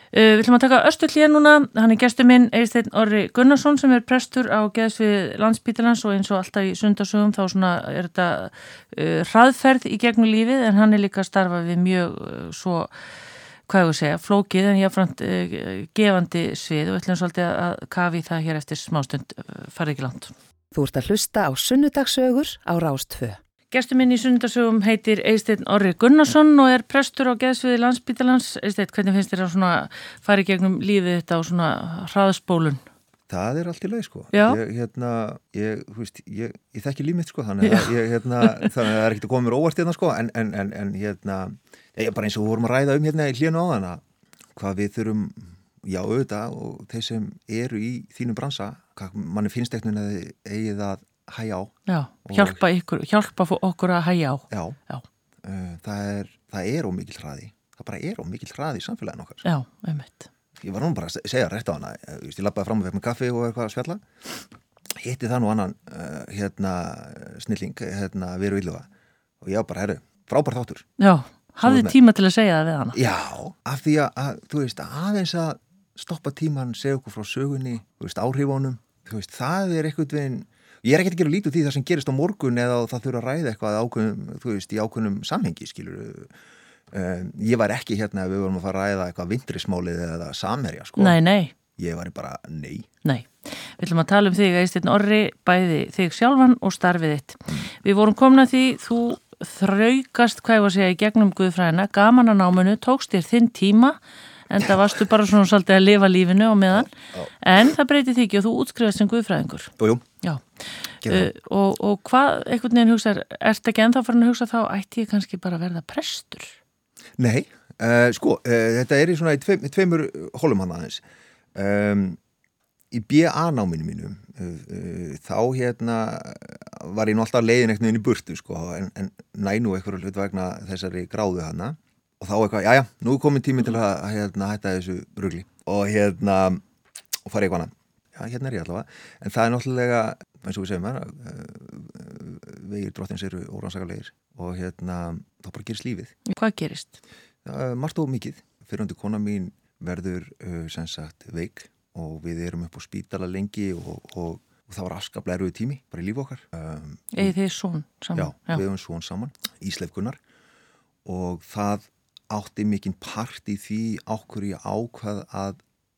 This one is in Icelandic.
við ætlum að taka Östull hér núna, hann er gestur minn Eisteinn Orri Gunnarsson sem er prestur á geðsvið landsbítalans og eins og alltaf í sundarsögum þá svona er þetta uh, hraðferð í gegnum lífið en hann er líka að starfa við mjög uh, svo, hvað ég segja, flókið en jáfnframt gefandi svið og við ætlum svolítið að kafi það hér eftir smástund, farið ekki langt. Þú ert að hlusta á sunnudagsögur á Rástföð. Gestur minn í sundarsögum heitir Eisteinn Orri Gunnarsson og er prestur á geðsviði landsbítalans. Eisteinn, hvernig finnst þér að svona fara í gegnum lífið þetta á svona hraðspólun? Það er allt í leið sko. Já. Ég, hérna, ég, þú veist, ég, ég þekki límið sko, þannig að, ég, hérna, það er ekkert að koma mér óvart hérna sko, en, en, en, en hérna, ég, bara eins og vorum að ræða um hérna í hljónu á þann að hvað við þurfum, já auðvitað og þeir sem eru í þínum bransa, manni finnst ekkert að eigið að hæja á. Já, hjálpa, ykkur, hjálpa okkur að hæja á. Já, Já. Uh, það er, það er ómikil hraði. Það bara er ómikil hraði í samfélaginu okkar. Já, einmitt. Ég var nú bara að segja rétt á hana. Ég, ég lappaði fram og fekk með kaffi og eitthvað að spjalla. Hitti það nú annan uh, hérna snilling, hérna Veru Ílluga. Og ég var bara, herru, frábær þáttur. Já, hafði tíma til að segja það við hana. Já, af því að, að þú veist, aðeins að stoppa tíman, segja okkur frá sögunni, þú veist, áhrifunum, þú veist, það er eitthvað veginn, ég er ekkert að gera lítið því það sem gerist á morgun eða það þurfa að ræða eitthvað ákveðum, þú veist, í ákveðnum samhengi, skilur um, ég var ekki hérna ef við vorum að fara að ræða eitthvað vindrismálið eða samherja, sko. Nei, nei, ég var bara, nei. Nei. Við ætlum að tala um þig, Eisteinn Orri, bæði þig sjálfan og starfið þitt. Við vorum komin að því, þú þraugast, hvað ég var að segja, í gegnum Guðfræðina, gaman að náminu, tókst þér þinn tíma, en það varstu bara svona svolítið að lifa lífinu á meðan, já. en það breyti því ekki og þú útskrifast sem Guðfræðingur. og jú, Já, gerði uh, og, og hvað, einhvern veginn hugsa, ert ekki ennþá farin að hugsa þá, ætti ég kannski bara að verða prestur? Nei, uh, sko, uh, þetta er í svona í tveim, í tveimur hólum hann aðeins. Um, í BA-náminu mínum, þá hérna var ég nú alltaf leiðin eitthvað inn í burtu, sko, en, en næ nú eitthvað hlut vegna þessari gráðu hana og þá eitthvað, já, já, nú er komin tími til að, hérna, hætta þessu rugli og hérna, og fara eitthvað annað. Já, hérna er ég allavega, en það er náttúrulega, eins og við segjum hér, uh, vegir drottins eru órannsakalegir og hérna, þá bara gerist lífið. Hvað gerist? Uh, margt og mikið. Fyrirhundi kona mín verður sem sagt veik og við erum upp á spítala lengi og, og, og það var afskaplega erfið tími bara í lífu okkar. Um, Egið þið svon já, saman? við hefum svon saman, Ísleif Gunnar og það átti mikinn part í því ákvör ég ákvað að